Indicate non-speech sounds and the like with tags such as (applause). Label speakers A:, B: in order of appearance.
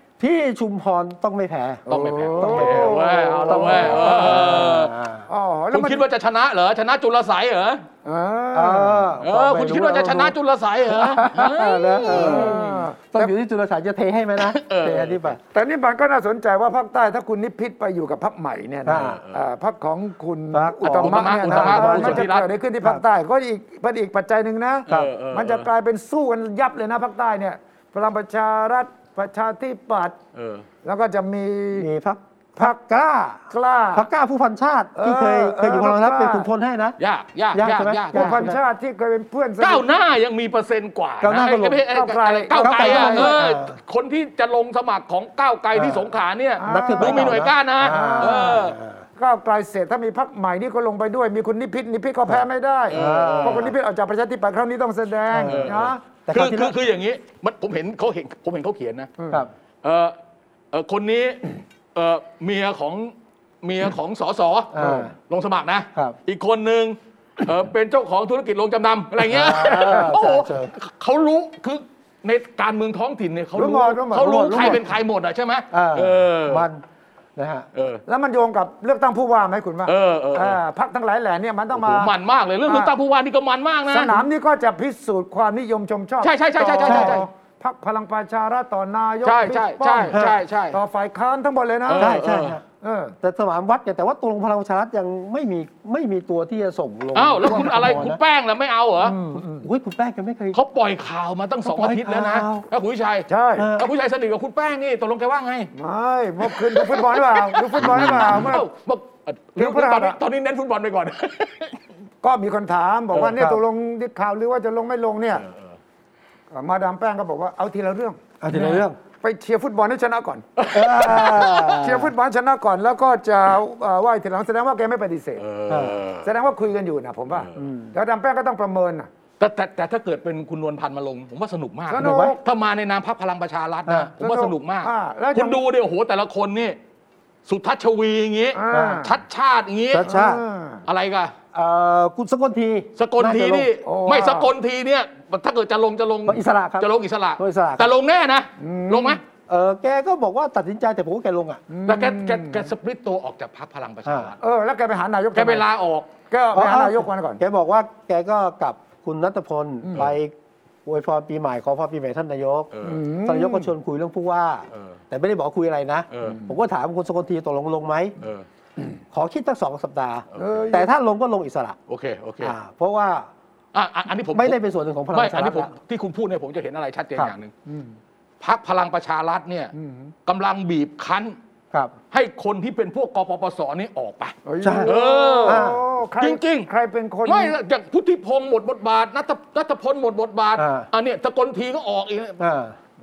A: ที่ชุมพรต้องไม่แพ้
B: ต้องไม่แพ้
C: โอ้
B: ต้องไม่แพ้เว้ยเอาละเว้ยเออ
A: อ่า
C: อ๋อแล้
B: คุ
C: ว
B: ณ
C: มัน
B: คิดว่าจะชนะเหรอชนะจุลสายเหรอ
A: เ
C: เอ
A: อ
C: อ
A: อ
B: เออ คุณคิดว่าจะชนะจุลสายเหรอ
A: เออนะเออ
C: แต่
A: ต้องอยู่ที่จุลสารจะเทให้ไหมนะ
B: เออ
A: เทอันนี้ไป
C: แต่นี่มันก็น่าสนใจว่าภาคใต้ถ้าคุณนิพิษไปอยู่กับพรรคใหม่เนี่ยนะ
A: อ่า
C: อ่าพรรคของคุณ
A: พรรคของ
C: อุตมะเนี่ย
B: อุ
C: นะ
B: ตมะ
C: เออ
B: อุตมะ
C: มันจะเกิดอะไรขึ้นที่ภาคใต้ก็อีกเป็นอีกปัจจัยหนึ่งนะครับ
B: เออเออ
C: มันจะกลายเป็นสู้กันยับเลยนะภาคใต้เนี่ยพลังประชารัฐประชาธิปัตย์
B: เออ
C: แล้วก็จะมี
A: มีพัก
C: พรรค
A: กล้าก
C: ล้า
A: พักกล้าผู้พันชาติที่เคย
C: เออ
A: เคยอยู่พลัง
C: เออ
A: รับเป็น
C: พร
A: ขุ
C: รคกล้า
A: นพลให้นะ
B: ยากยาก
A: ยาก
B: ยาก
A: ใช่ไหม
B: ยาก
C: พวก
A: ย
C: พันชาติที่เคยเป็นเพื่อนสนิท
B: ก้าวหน้ายังมีเปอร์เซ็นต์กว่าะ
A: ก้าวหน้าก็ลง
B: ไอ้ไอ้
C: ก้าวไกล
B: ก้าวไกลอะ
A: ก้าวไกล
B: เออ
A: เออ
B: คนที่จะลงสมัครของก้าวไกลที่
A: อ่า
B: สงขลาเนี่ย
A: นักขึ้นไป
B: ดูมีหน่วยก้านนะ
A: อ่
B: เออ
C: ก้าวไกลเสร็จถ้ามีพรรคใหม่นี่ก็ลงไปด้วย มีคุณนิพิษนิพิษก็แพ้ไม่ได้เพราะคุณนิพิษออกจากประชาธิปัตย์ครั้งนี้ต้องแสดงนะ
A: แต่
B: คื
A: ค
B: อ
A: ราวที่
B: คื
A: แล้
B: อ
A: ว
B: คืออย่างนี้มันผมเห็นเขาเห็นผมเห็นเขาเขียนนะครับ เออเออคนนี้ (coughs) เออเมียของเมียของสส
A: อ่า
B: ลงสมัครนะ
A: ครับ
B: อีกคนนึงเออเป็นเจ้าของธุรกิจโรงจำนำอะไรเงี้ย
A: อ่า
B: โอ้โห
A: ใช่ใช่
B: เขารู้คือในการเมืองท้องถิ่นเนี่ยเขารู้
C: รู้หมดรู้หมด
B: เขารู้ใครเป็นใครหมดอ่ะใช่ไหม
A: อ่า
B: เออ
A: มันนะฮะ
B: เออ
C: แล้วมันโยงกับเลือกตั้งผู้ว่าไหมคุณว่า
B: เออเออเออ
C: าพรรคทั้งหลายแหล่เนี่ยมันต้อง
B: โอ้
C: มา
B: โหมันมากเลยเรื่อง
C: อ่า
B: เลือกตั้งผู้ว่านี่ก็มันมากนะ
C: สนามนี้ก็จะพิสูจน์ความนิยมชมชอบ
B: ใช่ใช่ใช่ใช่ใช่ใช่ใช่
C: ต่อพรรคพลังประชารัฐต่อนายก
B: ใช่ใช่
C: บิ๊กป้อม
B: ใช่ใช่ใช่
C: ต่อฝ่ายค้านทั้งหมดเลยนะ
B: เออ
A: ใช่ใช่ฮะ
C: เออ
A: แต่สมามวัดเนี่ยแต่ว่าตัวลงพลังประชารัฐยังไม่มีไม่มีตัวที่จะส่งลง
B: อ้าวแล้วคุณอะไรคุณ
A: แป้ง
B: แป้งล่ะไม่เอาเหรออ
A: อุ้ยคุณแป้งยังไม่เคย
B: เขาปล่อยข่าวมาตั้งสอง
A: เขาปล่อ
B: อา
A: ย
B: ทิตย์แล้วนะ
A: ข่าว
B: แล้วคุณวิชัย
C: ใช่
B: แล้วคุณวิชัยสนิทกับคุณแป้งนี่ตกลงแกว่าไง
C: ไม่เมื่อคืนดูฟุตบอลหรือเปล่าดูฟุตบอลหรือเปล่าเมื่อ
B: เอ้าบอกเอ่อ
C: เดี๋ยวพระรหัส
B: ตอนนี้
C: อะ
B: ตอนนี้เน้นฟุตบอลไปก่อน (laughs)
C: ก็มีคนถามบอกว่า
A: เออ
C: เนี่
A: ค
C: ย
A: รับ
C: ตกลงที่ข่าวหรือว่าจะลงไม่ลงเนี่ยมาดามแป้งก็บอกว่าเอาทีละเรื่อง
A: เอาทีละเรื่อง
C: ไปเชียร์ฟุตบอลให้ชนะก่อน
A: เออ
C: เชียร์ฟุตบอลชนะก่อนแล้วก็จะเอ่อไหว้ทีหลังแสดงว่าแกไม่ปฏิเสธ แสดงว่าคุยกันอยู่นะผมว่าแล้วดามแป้งก็ต้องประเมินนะ
B: แต่แต่แต่ถ้าเกิดเป็นคุณนวลพันธ์มาลง ผมว่าสนุกมาก
C: สนุกไหม
B: ถ้ามาในนามพรรคพลังประชารัฐ
A: อ่า
B: นะผมว่าสนุกมาก
C: อ่าแล้ว
B: คุณ
C: จะ
B: ดูเดี๋ยวโหแต่ละคนนี่ สุทัศน์ชวีอย่างงี้
C: อ่า
B: ชัดชาติอย่างงี้
A: ชัดชาติ
C: อ่า
B: อะไรกัน
A: เอ่อคุณสกลที
B: สกลที
A: าจะง
B: นี่
C: โอ้
B: ไม่
C: ว่า
B: สกลทีเนี่ยถ้าเกิดจะลงจะลง
A: ก็อิสระครับ
B: จะลงอิสระ
A: ก็อิสระครับ
B: แต่ลงแน่นะลงไหม
A: เออแกก็บอกว่าตัดสินใจแต่ผมว่าแกลงอ่ะ
B: แต่แกแกแกสปริตตัวออกจากพรรคพลังประชารัฐ
C: เออแล้วแกไปหานายก
B: แก
C: ทำม
B: ไปลาออก
C: แกไปหานายกวันก่อน
A: แกบอกว่าแกก็กับคุณนัทพลไปอวยพรปีใหม่ขอพรปีใหม่ท่านนายก
B: เออ
A: ท่านนายกก็ชวนคุยเรื่องผู้ว่า
B: เออ
A: แต่ไม่ได้บอกคุยอะไรนะ
B: เออ
A: ผมก็ถามคุณสกลทีตกลงลงไหม
B: เออ
A: ขอคิดตั้งสองสัปดาห์
C: เออ
A: แต่ถ้าลงก็ลงอิสระ
B: โอเคโอเค
A: อ่าเพราะว่า
B: อ่ะอ่ะอันนี้ผม
A: ไม่ได้เป็นส่วนหนึ่งของพลังป
B: ไม่
A: ระ
B: อั
A: ชาน รัฐ
B: นี้ผม
A: ละ
B: ที่คุณพูดเนี่ยผมจะเห็นอะไรชัดเจน
A: ครับ
B: อย่างหนึ่งพรรคพลังประชารัฐเนี่ยกำลังบีบคั้น
A: ครับ
B: ให้คนที่เป็นพวกกปปสนี่ออกไป
C: เอ้ย
A: ใช่
B: เออ
C: โอ้ใค
B: จริงๆ
C: ใครเป็นคน
B: ไม่อย่างพุทธิพงศ์หมดบทบาทนัทนัทพลหมดบทบาท
A: อ่า
B: อันเนี้ยสกลทีก็ออกอีก
A: อ่า